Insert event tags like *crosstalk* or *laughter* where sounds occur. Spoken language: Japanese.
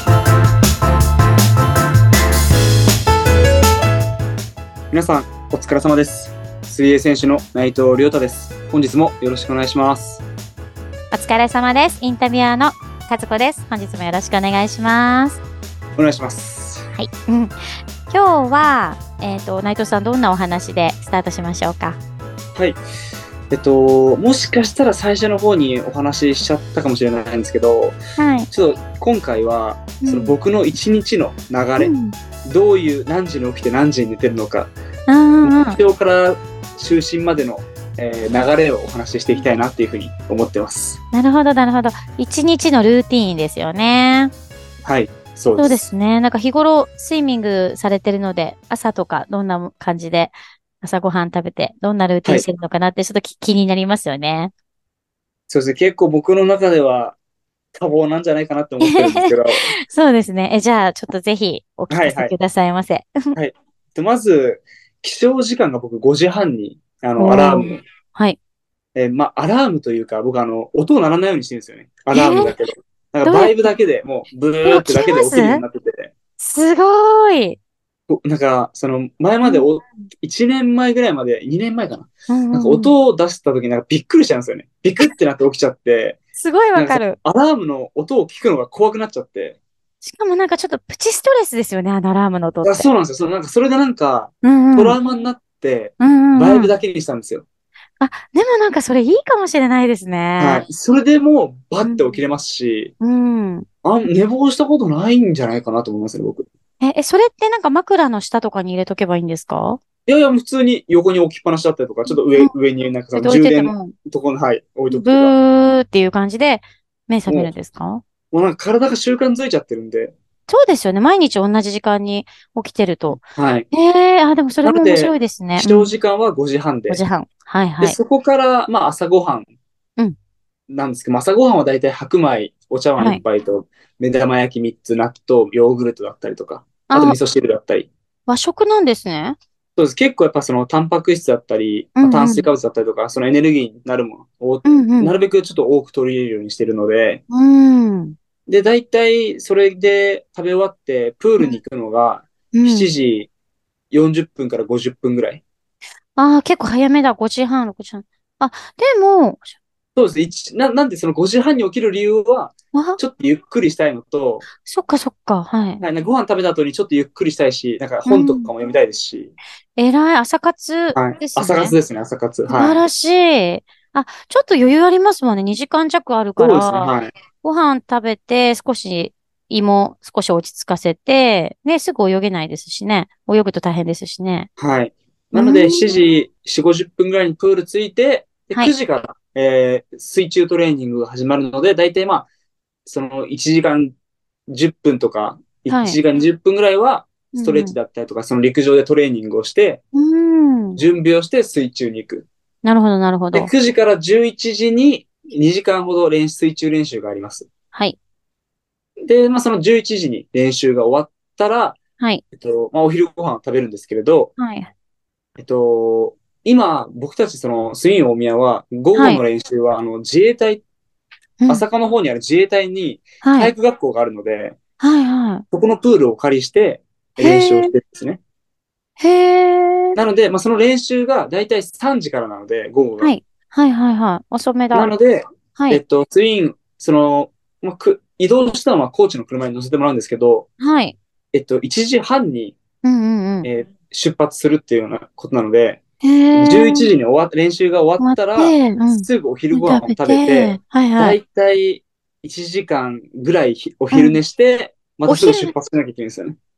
皆さんお疲れ様です水泳選手の内藤亮太です本日もよろしくお願いしますお疲れ様です。インタビュアーの和子です。本日もよろしくお願いします。お願いしますはい。うん今日は、えっ、と、内藤さん、どんなお話でスタートしましょうか。はいえっともしかしたら最初の方にお話ししちゃったかもしれないんですけどはい。ちょっと今回はうんその僕の一日の流れ、うんどういう何時に起きて何時に寝てるのか、うんうん目標から就寝までの、えー流れをお話ししていきたいなっていうふうに思ってますなるほど、なるほど。一日のルーティーンですよね。はいそうですそうですね。なんか日頃、スイミングされてるので、朝とかどんな感じで、朝ごはん食べて、どんなルーティンしてるのかなって、ちょっとき気になりますよね。そうですね結構僕の中では多忙なんじゃないかなって思ってるんです *laughs* けどそうですね。え、じゃあ、ちょっとぜひ、お聞かはいはせいくださいませ。で、まず、起床時間が僕5時半に、あおの、ーアラーム。はい。えーまあ、アラームというか、僕、あの、音を鳴らないようにしてるんですよね。アラームだけど。なんか、どうやバイブだけでもう、ブーってだけで起きるようになってて。すごーい。こなんか、その、前までお、1年前ぐらいまで、2年前かな。ななんか、音を出した時なんかびっくりしちゃうんですよね。ビクってなって起きちゃ *laughs* って、すごいわかる。アラームの音を聞くのが怖くなっちゃって。しかもなんかちょっとプチストレスですよね、あのアラームの音って。あそうなんですよ。そのなんか、それがなんか、うんうんトラウマになって、うんうんうんバイブだけにしたんですよ。でもなんかそれいいかもしれないですね。はい。それでもう、バッて起きれますし、うん。あん、寝坊したことないんじゃないかなと思いますね、僕。いえ、えそれってなんか枕の下とかに入れとけばいいんですかやいや、普通に横に置きっぱなしだったりとか、ちょっと上、うん上になんかそそれので置い充てて電のも、ところに、はい、置いとくとブか。ーっていう感じで目覚めるんですかもうなんか体が習慣づいちゃってるんで、そうですよね。毎日同じ時間に起きてると。はい。ええあ、でもそれも面白いですね。起床時間は5時半で、 5時半。はいはで、い。そこから、まあ朝ごはんうんなんですけど、まあ朝ごはんは大体白米、お茶碗一杯と、目玉焼き3つ、納豆、ヨーグルトだったりとか、あとあ味、噌汁だったり。和食なんですね。そうです。結構やっぱそのタンパク質だったり、まあうんうん炭水化物だったりとか、そのエネルギーになるものをうんうん。なるべくちょっと多く取り入れるようにしてるので、うん。で、大体それで食べ終わって、プールに行くのがうん7時40分から50分ぐらい。ああ、結構早めだ。5時半、6時半。あ、でも、そうです一な。なんでその5時半に起きる理由は、あ、ちょっとゆっくりしたいのと、そっかそっか。はい。はい、なんかご飯食べた後にちょっとゆっくりしたいし、なんか本とかも読みたいですし、えらい、朝活はいですね。朝活ですね、朝活。素晴はい。らしい。あ、ちょっと余裕ありますもんね。2時間弱あるそかうですね、ら、はい。ご飯食べて、少し胃も少し落ち着かせて、ね、すぐ泳げないですしね。泳ぐと大変ですしね。はい。なので、うん7時4、50分ぐらいにプール着いて、ではい9時から、えー水中トレーニングが始まるので、大体まあ、その1時間10分とか、は1い時間20分ぐらいは、ストレッチだ。だったりとか、その陸上でトレーニングをして、うん。準備をして水中に行く。なるほど、なるほで、ど。 9時から11時に2時間ほど練習、水中練習があります。はい。で、まあ、その11時に練習が終わったら、はい。えっと、まあ、お昼ご飯を食べるんですけれど、はい。えっと、今、僕たちその、スイン大宮は、午後の練習は、あの、自衛隊、うん朝霞の方にある自衛隊には体い。育学校があるので、はい、はそこのプールを借りしてへー練習をしてるんですね。い。へえ。なので、まあ、その練習がだいたい3時からなので、午後が。はい。はい、はい、はい。遅めだ。なので、はえっい。と、スイン、その、まあ、く移動したのはコーチの車に乗せてもらうんですけど、はい。えっと、1時半に、うんうんうん。えー出発するっていうようなことなので、へー11時に終わっ練習が終わったら、終わってうんすぐお昼ご飯を食べて、、はいはだい。いたい1時間ぐらいひお昼寝して、またすぐお昼出発しなきゃいけないんですよね。